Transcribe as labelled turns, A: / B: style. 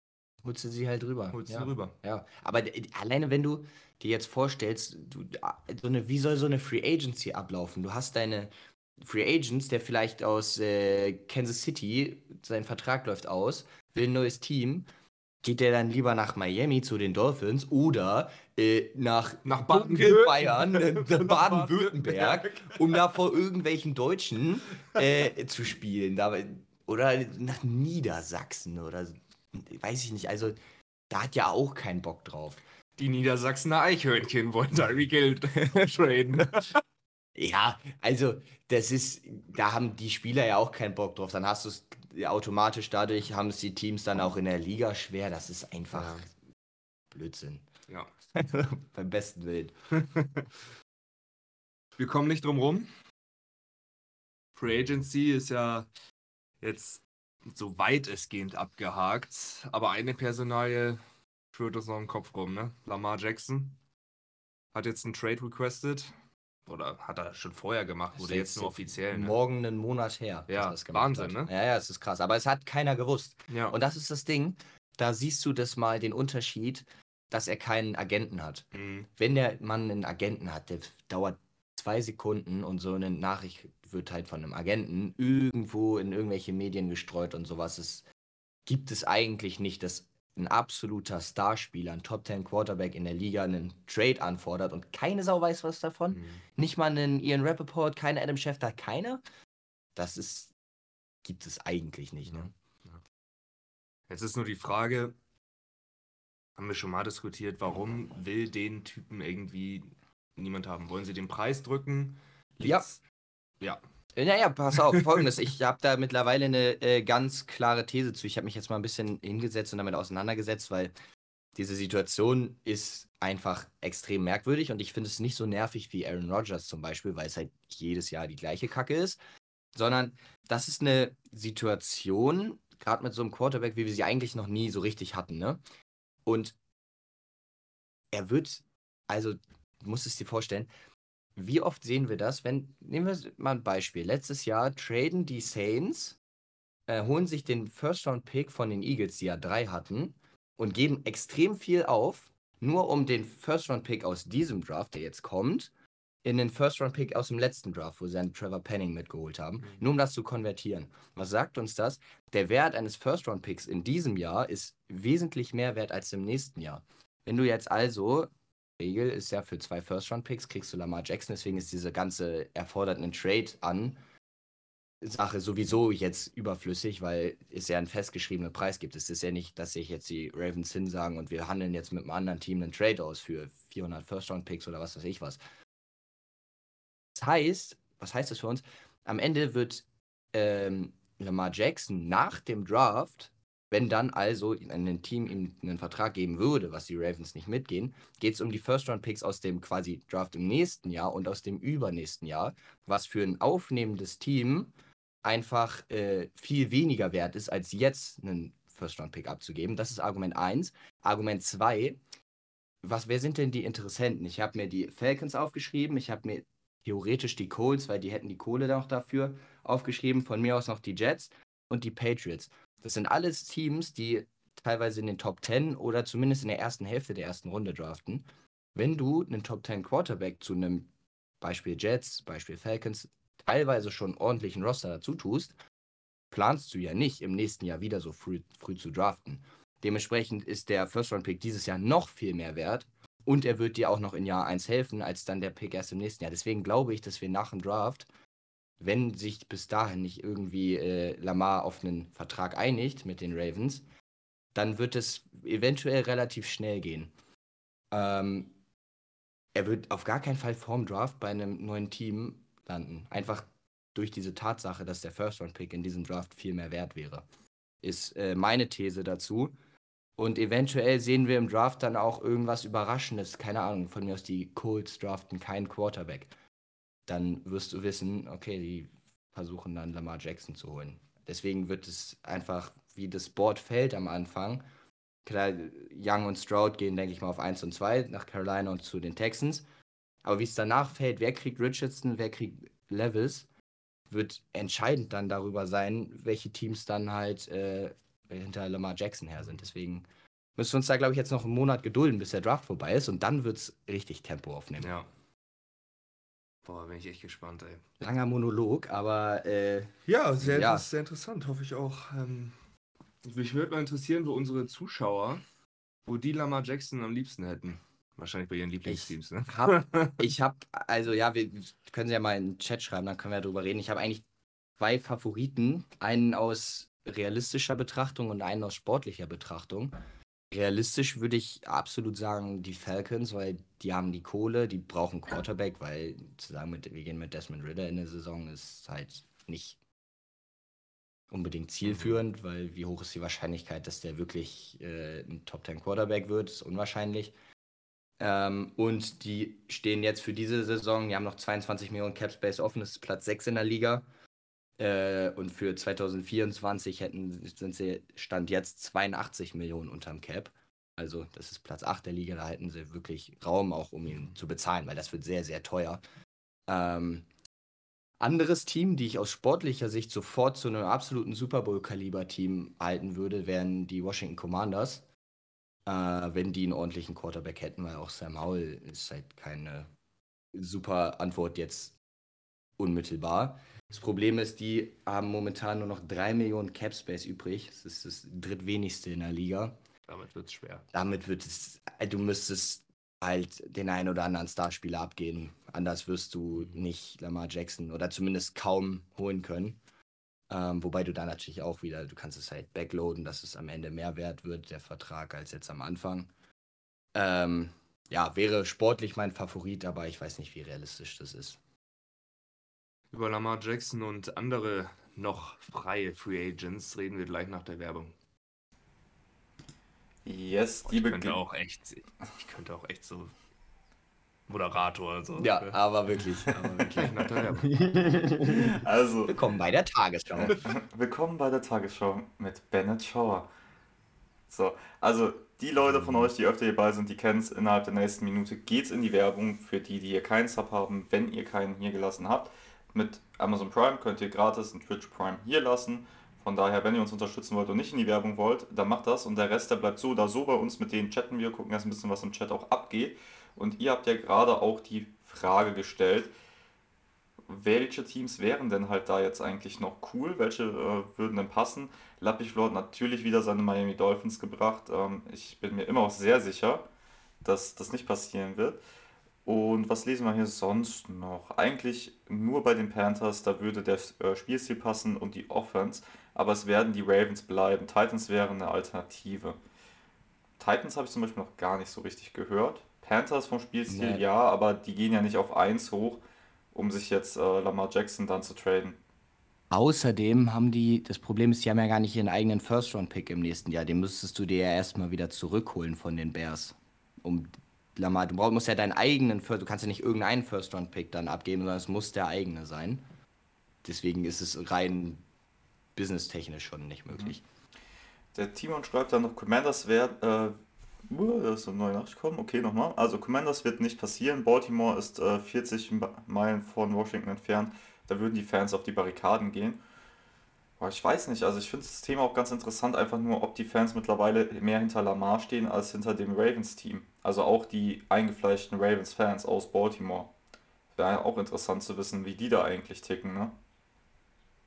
A: Holst du sie halt rüber.
B: holst
A: ja.
B: sie rüber.
A: Ja, aber d- alleine wenn du dir jetzt vorstellst, du, so eine, wie soll so eine Free Agency ablaufen? Du hast deine Free Agents, der vielleicht aus äh, Kansas City, sein Vertrag läuft aus, will ein neues Team, geht der dann lieber nach Miami zu den Dolphins oder äh, nach,
B: Nach
A: Bayern, äh, Baden-Württemberg, um da vor irgendwelchen Deutschen äh, zu spielen. Da, oder nach Niedersachsen oder so. Weiß ich nicht. Also da hat ja auch keinen Bock drauf.
B: Die Niedersachsener Eichhörnchen wollen Tyreek Hill traden.
A: Ja, also das ist, da haben die Spieler ja auch keinen Bock drauf. Dann hast du es automatisch dadurch, haben es die Teams dann auch in der Liga schwer. Das ist einfach
B: Ja.
A: Blödsinn.
B: Ja.
A: Beim besten Willen.
B: Wir kommen nicht drum rum. Free Agency ist ja jetzt so weitestgehend abgehakt, aber eine Personalie führt uns noch im Kopf rum, ne? Lamar Jackson hat jetzt einen Trade requested. Oder hat er schon vorher gemacht, wurde jetzt nur offiziell.
A: Ne? Morgen einen Monat her.
B: Ja, Wahnsinn,
A: hat. ne? Ja, ja, es ist krass. Aber es hat keiner gewusst.
B: Ja.
A: Und das ist das Ding. Da siehst du das mal den Unterschied, dass er keinen Agenten hat.
B: Mhm.
A: Wenn der Mann einen Agenten hat, der dauert zwei Sekunden und so eine Nachricht wird halt von einem Agenten irgendwo in irgendwelche Medien gestreut und sowas. Es gibt es eigentlich nicht, dass ein absoluter Starspieler, ein Top 10 Quarterback in der Liga einen Trade anfordert und keine Sau weiß was davon. Mhm. Nicht mal einen Ian Rappaport, keine Adam Schefter, keiner. Das ist, gibt es eigentlich nicht. Ne? Ja.
B: Jetzt ist nur die Frage, haben wir schon mal diskutiert, warum will den Typen irgendwie niemand haben? Wollen sie den Preis drücken?
A: Liegt's?
B: Ja. Ja.
A: Naja, pass auf, folgendes. Ich habe da mittlerweile eine äh, ganz klare These zu. Ich habe mich jetzt mal ein bisschen hingesetzt und damit auseinandergesetzt, weil diese Situation ist einfach extrem merkwürdig und ich finde es nicht so nervig wie Aaron Rodgers zum Beispiel, weil es halt jedes Jahr die gleiche Kacke ist, sondern das ist eine Situation, gerade mit so einem Quarterback, wie wir sie eigentlich noch nie so richtig hatten, ne? Und er wird, also, du musst es dir vorstellen, wie oft sehen wir das, wenn, nehmen wir mal ein Beispiel. Letztes Jahr traden die Saints, äh, holen sich den First-Round-Pick von den Eagles, die ja drei hatten, und geben extrem viel auf, nur um den First-Round-Pick aus diesem Draft, der jetzt kommt, in den First-Round-Pick aus dem letzten Draft, wo sie einen Trevor Penning mitgeholt haben, mhm. nur um das zu konvertieren. Was sagt uns das? Der Wert eines First-Round-Picks in diesem Jahr ist wesentlich mehr wert als im nächsten Jahr. Wenn du jetzt also Regel ist ja für zwei First-Round-Picks kriegst du Lamar Jackson, deswegen ist diese ganze erfordert einen Trade an Sache sowieso jetzt überflüssig, weil es ja einen festgeschriebenen Preis gibt. Es ist ja nicht, dass sich jetzt die Ravens hinsagen und wir handeln jetzt mit einem anderen Team einen Trade aus für 400 First-Round-Picks oder was weiß ich was. Das heißt, was heißt das für uns? Am Ende wird ähm, Lamar Jackson nach dem Draft wenn dann also ein Team ihm einen Vertrag geben würde, was die Ravens nicht mitgehen, geht es um die First-Round-Picks aus dem quasi Draft im nächsten Jahr und aus dem übernächsten Jahr, was für ein aufnehmendes Team einfach äh, viel weniger wert ist, als jetzt einen First-Round-Pick abzugeben. Das ist Argument 1. Argument 2, was, wer sind denn die Interessenten? Ich habe mir die Falcons aufgeschrieben, ich habe mir theoretisch die Colts, weil die hätten die Kohle noch dafür aufgeschrieben, von mir aus noch die Jets und die Patriots. Das sind alles Teams, die teilweise in den Top 10 oder zumindest in der ersten Hälfte der ersten Runde draften. Wenn du einen Top 10 Quarterback zu einem Beispiel Jets, Beispiel Falcons, teilweise schon ordentlichen Roster dazu tust, planst du ja nicht im nächsten Jahr wieder so früh, früh zu draften. Dementsprechend ist der First-Round-Pick dieses Jahr noch viel mehr wert und er wird dir auch noch in Jahr 1 helfen, als dann der Pick erst im nächsten Jahr. Deswegen glaube ich, dass wir nach dem Draft wenn sich bis dahin nicht irgendwie äh, Lamar auf einen Vertrag einigt mit den Ravens, dann wird es eventuell relativ schnell gehen. Ähm, er wird auf gar keinen Fall vorm Draft bei einem neuen Team landen. Einfach durch diese Tatsache, dass der First-Round-Pick in diesem Draft viel mehr wert wäre. Ist äh, meine These dazu. Und eventuell sehen wir im Draft dann auch irgendwas Überraschendes. Keine Ahnung, von mir aus die Colts draften keinen Quarterback dann wirst du wissen, okay, die versuchen dann Lamar Jackson zu holen. Deswegen wird es einfach, wie das Board fällt am Anfang. Klar, Young und Stroud gehen, denke ich mal, auf 1 und 2 nach Carolina und zu den Texans. Aber wie es danach fällt, wer kriegt Richardson, wer kriegt Levis, wird entscheidend dann darüber sein, welche Teams dann halt äh, hinter Lamar Jackson her sind. Deswegen müssen wir uns da, glaube ich, jetzt noch einen Monat gedulden, bis der Draft vorbei ist und dann wird es richtig Tempo aufnehmen.
B: Ja, Boah, bin ich echt gespannt, ey.
A: Langer Monolog, aber. Äh,
B: ja, sehr, ja. sehr interessant, hoffe ich auch. Ähm, mich würde mal interessieren, wo unsere Zuschauer, wo die Lamar Jackson am liebsten hätten. Wahrscheinlich bei ihren Lieblingsteams, ne?
A: Hab, ich habe, also ja, wir können sie ja mal in den Chat schreiben, dann können wir darüber reden. Ich habe eigentlich zwei Favoriten. Einen aus realistischer Betrachtung und einen aus sportlicher Betrachtung. Realistisch würde ich absolut sagen, die Falcons, weil die haben die Kohle, die brauchen Quarterback, weil zu sagen, mit, wir gehen mit Desmond Ritter in der Saison ist halt nicht unbedingt zielführend, weil wie hoch ist die Wahrscheinlichkeit, dass der wirklich äh, ein Top 10 Quarterback wird, ist unwahrscheinlich. Ähm, und die stehen jetzt für diese Saison, die haben noch 22 Millionen Cap Space offen, das ist Platz 6 in der Liga. Äh, und für 2024 hätten, sind sie Stand jetzt 82 Millionen unterm Cap. Also das ist Platz 8 der Liga, da hätten sie wirklich Raum auch, um ihn zu bezahlen, weil das wird sehr, sehr teuer. Ähm, anderes Team, die ich aus sportlicher Sicht sofort zu einem absoluten Super Bowl-Kaliber-Team halten würde, wären die Washington Commanders. Äh, wenn die einen ordentlichen Quarterback hätten, weil auch Sam Howell ist halt keine super Antwort jetzt unmittelbar. Das Problem ist, die haben momentan nur noch 3 Millionen Cap Space übrig. Das ist das drittwenigste in der Liga.
B: Damit wird es schwer.
A: Damit wird es, du müsstest halt den einen oder anderen Starspieler abgehen. Anders wirst du nicht Lamar Jackson oder zumindest kaum holen können. Ähm, wobei du da natürlich auch wieder, du kannst es halt backloaden, dass es am Ende mehr wert wird, der Vertrag, als jetzt am Anfang. Ähm, ja, wäre sportlich mein Favorit, aber ich weiß nicht, wie realistisch das ist.
B: Über Lamar Jackson und andere noch freie Free Agents reden wir gleich nach der Werbung.
C: Yes,
B: die ich könnte auch echt, ich könnte auch echt so Moderator. So.
A: Ja, aber wirklich. Aber wirklich.
C: also,
A: willkommen bei der Tagesschau.
C: willkommen bei der Tagesschau mit Bennett Schauer. So, also die Leute von euch, die öfter hierbei sind, die kennen es, innerhalb der nächsten Minute geht's in die Werbung für die, die hier keinen Sub haben, wenn ihr keinen hier gelassen habt. Mit Amazon Prime könnt ihr gratis einen Twitch Prime hier lassen von daher, wenn ihr uns unterstützen wollt und nicht in die Werbung wollt, dann macht das und der Rest, der bleibt so oder so bei uns. Mit denen chatten wir, gucken erst ein bisschen, was im Chat auch abgeht. Und ihr habt ja gerade auch die Frage gestellt, welche Teams wären denn halt da jetzt eigentlich noch cool? Welche äh, würden denn passen? Lappich hat natürlich wieder seine Miami Dolphins gebracht. Ähm, ich bin mir immer auch sehr sicher, dass das nicht passieren wird. Und was lesen wir hier sonst noch? Eigentlich nur bei den Panthers, da würde der äh, Spielstil passen und die Offense aber es werden die Ravens bleiben. Titans wären eine Alternative. Titans habe ich zum Beispiel noch gar nicht so richtig gehört. Panthers vom Spielstil nee. ja, aber die gehen ja nicht auf 1 hoch, um sich jetzt äh, Lamar Jackson dann zu traden.
A: Außerdem haben die, das Problem ist, die haben ja gar nicht ihren eigenen First-Round-Pick im nächsten Jahr. Den müsstest du dir ja erstmal wieder zurückholen von den Bears. Um Lamar, du brauchst, musst ja deinen eigenen, du kannst ja nicht irgendeinen First-Round-Pick dann abgeben, sondern es muss der eigene sein. Deswegen ist es rein businesstechnisch schon nicht möglich.
C: Der Timon schreibt dann noch, Commanders werden, äh, uh, da ist eine neue Nachricht gekommen, okay, nochmal. Also Commanders wird nicht passieren, Baltimore ist äh, 40 Meilen von Washington entfernt, da würden die Fans auf die Barrikaden gehen. Aber ich weiß nicht, also ich finde das Thema auch ganz interessant, einfach nur, ob die Fans mittlerweile mehr hinter Lamar stehen als hinter dem Ravens-Team. Also auch die eingefleischten Ravens-Fans aus Baltimore. Wäre auch interessant zu wissen, wie die da eigentlich ticken, ne?